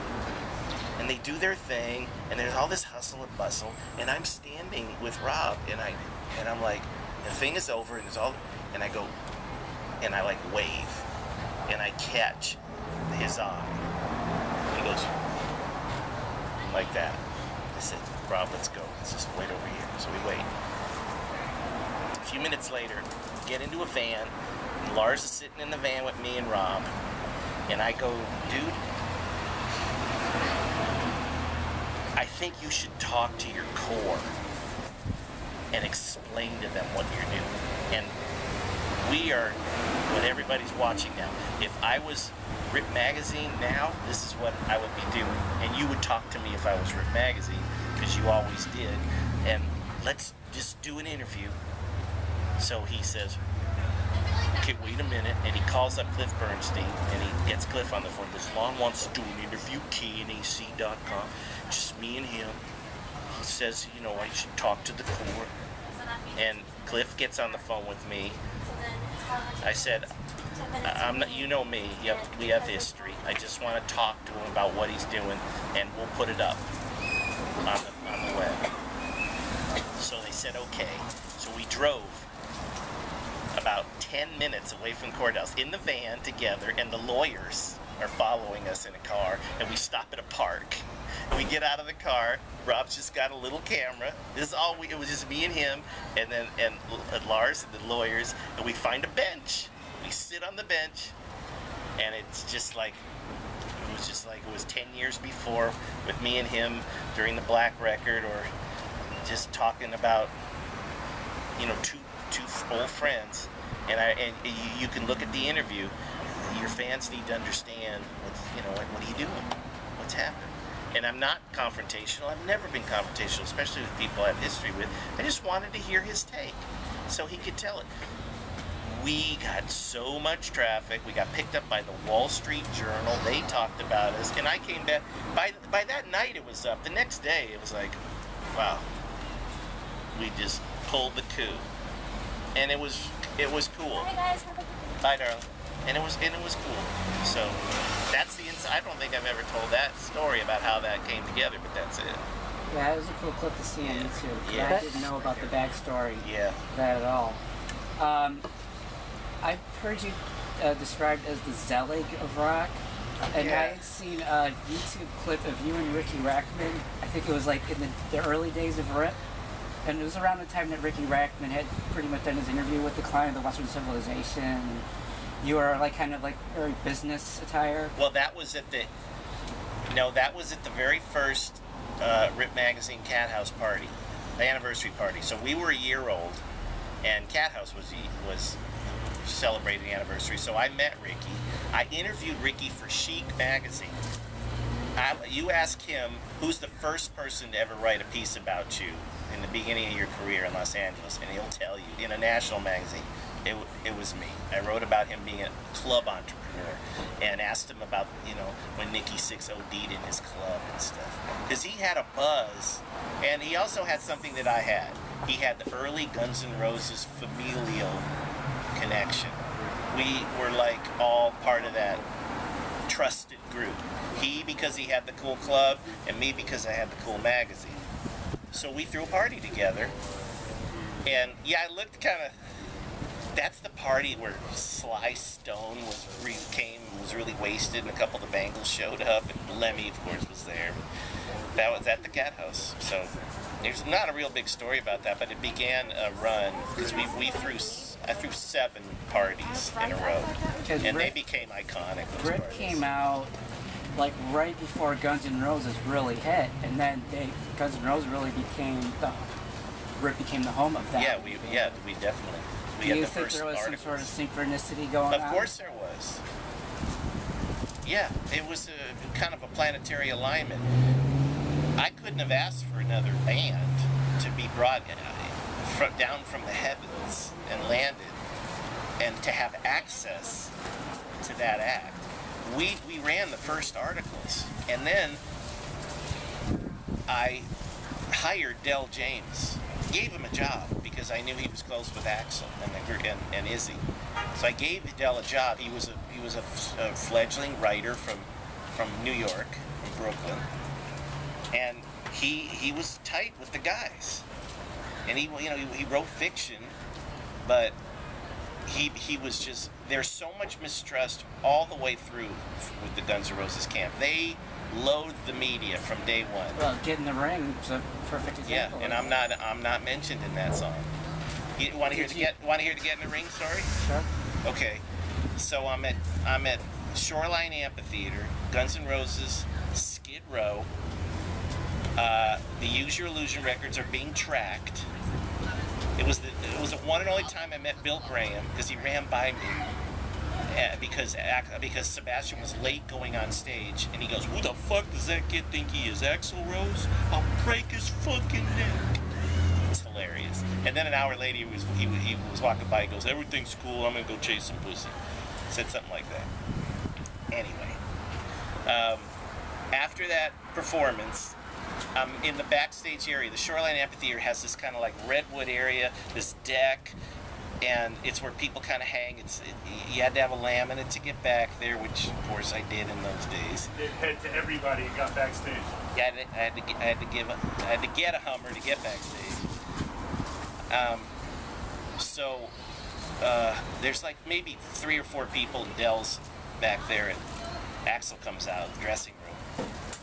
and they do their thing, and there's all this hustle and bustle, and I'm standing with Rob, and I, and I'm like, the thing is over, and it's all, and I go, and I like wave, and I catch his eye. He goes like that. I said, Rob, let's go. Let's just wait over here. So we wait. A few minutes later, get into a van, and Lars is sitting in the van with me and Rob, and I go, dude. I think you should talk to your core and explain to them what you're doing. And we are what everybody's watching now. If I was Rip Magazine now, this is what I would be doing. And you would talk to me if I was Rip Magazine, because you always did. And let's just do an interview. So he says, okay, wait a minute. And he calls up Cliff Bernstein and he gets Cliff on the phone. Goes, Lonn wants to do an interview, KNAC.com. Just me and him. Says, you know, I should talk to the core. And Cliff gets on the phone with me. I said, I'm not, you know me. You have, we have history. I just want to talk to him about what he's doing, and we'll put it up on the, on the web. So they said, okay. So we drove about 10 minutes away from courthouse in the van together, and the lawyers are following us in a car, and we stop at a park. We get out of the car. Rob's just got a little camera. This is all we. It was just me and him, and then and, and uh, Lars and the lawyers, and we find a bench. We sit on the bench, and it's just like it was just like it was 10 years before with me and him during the Black Record, or just talking about you know two two old friends and I and you, you can look at the interview your fans need to understand what's you know what, what are you doing what's happening and I'm not confrontational I've never been confrontational especially with people I have history with I just wanted to hear his take so he could tell it we got so much traffic. We got picked up by the Wall Street Journal. They talked about us, and I came back. By by that night, it was up. The next day, it was like, wow, we just pulled the coup, and it was it was cool. Bye guys, have a good Bye, darling. And it was and it was cool. So that's the ins- I don't think I've ever told that story about how that came together, but that's it. Yeah, it was a cool clip to see on Yeah. YouTube. Yeah. I didn't know about the backstory Yeah. that at all. Um, I've heard you uh, described as the Zelig of rock, and Yeah. I had seen a YouTube clip of you and Rikki Rachtman. I think it was like in the, the early days of Rip, and it was around the time that Rikki Rachtman had pretty much done his interview with Decline of the Western Civilization. You were like kind of like very business attire. Well, that was at the no, that was at the very first uh, Rip Magazine Cat House party, the anniversary party. So we were a year old, and Cat House was was celebrating the anniversary. So I met Rikki. I interviewed Rikki for Chic magazine. I, you ask him who's the first person to ever write a piece about you in the beginning of your career in Los Angeles, and he'll tell you in a national magazine. It, it was me. I wrote about him being a club entrepreneur and asked him about, you know, when Nikki Sixx OD'd in his club and stuff. Because he had a buzz, and he also had something that I had. He had the early Guns N' Roses familial connection. We were like all part of that trusted group. He because he had the cool club, and me because I had the cool magazine. So we threw a party together, and yeah, I looked kind of. That's the party where Sly Stone was re- came and was really wasted, and a couple of the Bangles showed up, and Lemmy, of course, was there. That was at the Cat House. So there's not a real big story about that, but it began a run because we we threw. I threw seven parties in a row, and they became iconic. Rick parties. came out like right before Guns N' Roses really hit, and then they Guns N' Roses really became the Rick became the home of that. Yeah, we yeah we definitely we Do had you the think first there was some sort of synchronicity going Of on? Of course there was. Yeah, it was a kind of a planetary alignment. I couldn't have asked for another band to be brought uh, fro- down from the heavens and landed, and to have access to that act. We we ran the first articles, and then I hired Del James, gave him a job because I knew he was close with Axl and the, and, and Izzy. So I gave Del a job. He was a he was a, a fledgling writer from from New York, from Brooklyn, and he he was tight with the guys, and he you know he, he wrote fiction, but he he was just there's so much mistrust all the way through with the Guns N' Roses camp. They loathe the media from day one. Well, Get in the Ring is a perfect example. Yeah, and I'm not I'm not mentioned in that song. You want to hear the get want to hear the get in the ring story? Sure. Okay, so I'm at I'm at Shoreline Amphitheater, Guns N' Roses, Skid Row. Uh, the Use Your Illusion records are being tracked. It was the it was the one and only time I met Bill Graham because he ran by me. uh, because because Sebastian was late going on stage, and he goes, "Who the fuck does that kid think he is, Axl Rose? I'll break his fucking neck." It's hilarious. And then an hour later, he was he, he was walking by. He goes, "Everything's cool. I'm gonna go chase some pussy." Said something like that. Anyway, um, after that performance, I'm in the backstage area. The Shoreline Amphitheater has this kind of like redwood area, this deck, and it's where people kind of hang. It's it, you had to have a laminate to get back there, which of course I did in those days. Head to everybody and got backstage. Yeah, I had to, I had to, get, I had to give, a, I had to get a Hummer to get backstage. Um, so uh, there's like maybe three or four people in Del's back there, and Axl comes out of the dressing room,